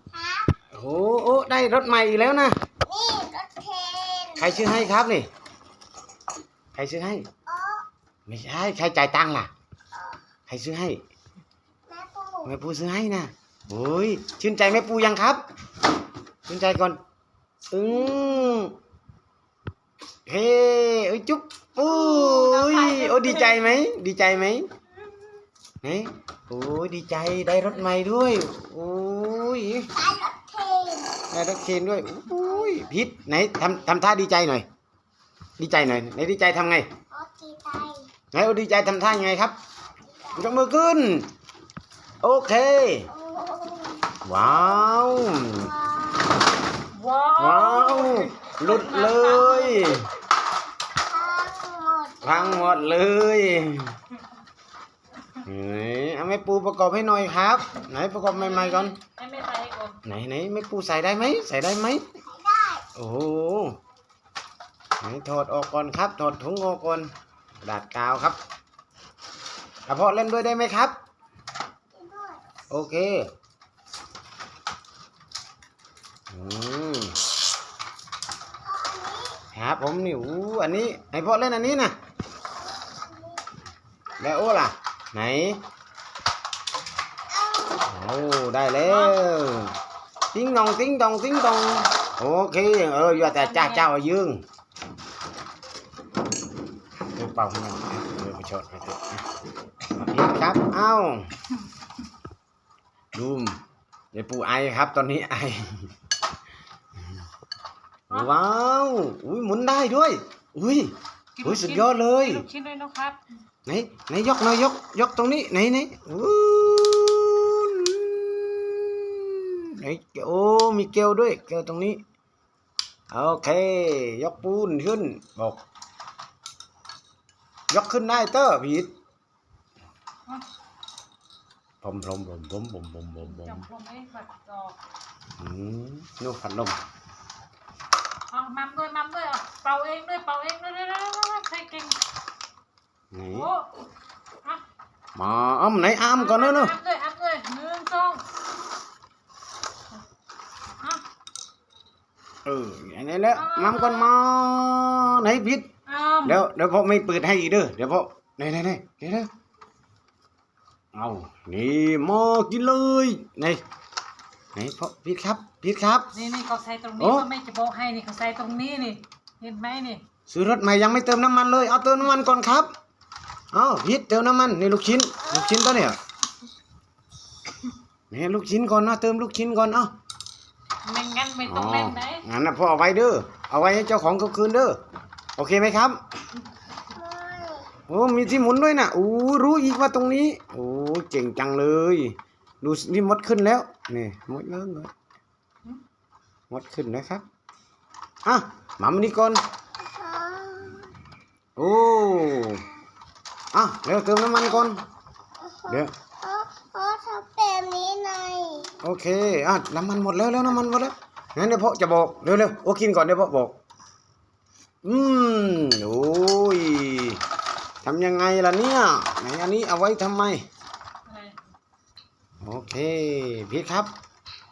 ครับโอ้โหโอ้ได้รถใหม่อีกแล้วนะ นี่รถเคนใครซื้อให้ครับนี่ ใครซื้อให้ โอ้ไม่ใช่ ใครจ่ายตังค์ล่ะ ใครซื้อให้ แม่ปูแม่ปูซื้อให้นะโอ้ย ชื่นใจแม่ปูยังครับ ชื่นใจก่อน อืมเฮ้เอ้ยจุ๊บโอ้ยโอ้ดีใจไหม ดีใจไหมไห นโอ้ยดีใจได้รถใหม่ด้วยโอ้ยได้รถเคนได้รถเคนด้วยโอ้ยพิษไหนทำทำท่าดีใจหน่อย ดีใจหน่อยไหนดีใจทำไงโอ้ดีใจไหนโอ้ดีใจทำท่ายังไงครับยกมือขึ้น โอเคโอ้ว้าวว้าวว้าว้าวหลุดเลยทั้งหมดพังหมดเลย ไหนเอาแม่ปูประกอบให้หน่อยครับ ไหนประกอบใหม่ๆก่อนให้แม่ใส่ก่อนไหนไหนแม่ปูใส่ได้ไหมใส่ได้ไหมได้โอ้โหไหนถอดออกก่อนครับถอดถุงออกก่อนกระดาษกาวครับอะพอเล่นด้วยได้ไหมครับด้วยโอเคอืมครับผมนี่อู้อันนี้ไอพ่อเล่นอันนี้นะแล้วโอ้ล่ะ ไหนโอ้ได้แล้วติ้งดองติ้งดองติ้งดองโอเคเอออย่าแต่จ้าเจ้าเอายืงเดี๋ยวเป่าให้มันนะเดี๋ยวไปชดไปเถอะนะผิดครับเอ้าดูมเดี๋ยวปูไอครับตอนนี้ไอว้าวอุ้ยหมุนได้ด้วยอุ้ยกินอุ้ยลูกสุดชิ้นยอดเลยกินลูกชิ้นด้วยนะครับ ไหนไหนยกหน่อยยกยกตรงนี้ไหนไหนไหนโอ้มีเกลียวด้วยเกลียวตรงนี้โอเค ยกปูนขึ้นบอกยกขึ้นได้เตอร์พีดผมผมผมผมผมผมผมผมจับลงให้ผัดดอกอืมนู่นพัดลมเอมัมด้วยมัมด้วยเอเป่าเองด้วยเป่าเองด้วยเร็วๆๆๆใครเก่ง นโอ้อะมาอ้ำไหนอ้ำก่อนเนอะเนอะอัพด้วยอัพด้วยหนึ่งสองอะเอออย่างนี้แหล้วมัมก่อนมาไหนพีดเอาเดี๋ยวเดี๋ยวพ่อไม่เปิดให้อีกเด้อเดี๋ยวพ่อไหนไหนไหนเดี๋ยวเด้อเอานี่มากินเลยไหนไหนพ่อพีดครับพีดครับนี่นี่เขาใส่ตรงโอ้นี้ก็ไม่จะบอกให้นี่เขาใส่ตรงนี้นี่เห็นไหมนี่ซื้อรถใหม่ยังไม่เติมน้ำมันเลยเอาเติมน้ำมันก่อนครับ เอาพีดเติมน้ำมันนี่ลูกชิ้น ลูกชิ้นตัวเนี่ยนี่ลูกชิ้นก่อนนะเติมลูกชิ้นก่อนเอ้าไม่งั้นไม่อ๋ต้อองเล่นไหนงั้นนะพ่อเอาไว้เด้อเอาไว้ให้เจ้าของเขาคืนเด้อโอเคไหมครับไม่โอ้มีที่หมุนด้วยนะโอ้รู้อีกว่าตรงนี้ โอ้เจ๋งจังเลย ดูสินี่มดขึ้นแล้วนี่มดเยอะเลยมดขึ้นแล้วครับอะมามานี่ก่อนค่ะโอ้ อะเร็วเติมน้ำมันก่อน เดี๋ยวโอ้โอ้ทำแบบนี้ไงโอเคอะน้ำมันหมดแล้วแล้วน้ำมันหมดแล้วงั้นเดี๋ยวพ่อจะบอกเร็วเร็วโอ้กินก่อนเดี๋ยวพ่อบอก อืมโอ้ยทำยังไงล่ะเนี่ยไหนอันนี้เอาไว้ทำไมอะไรโอเค พีทครับ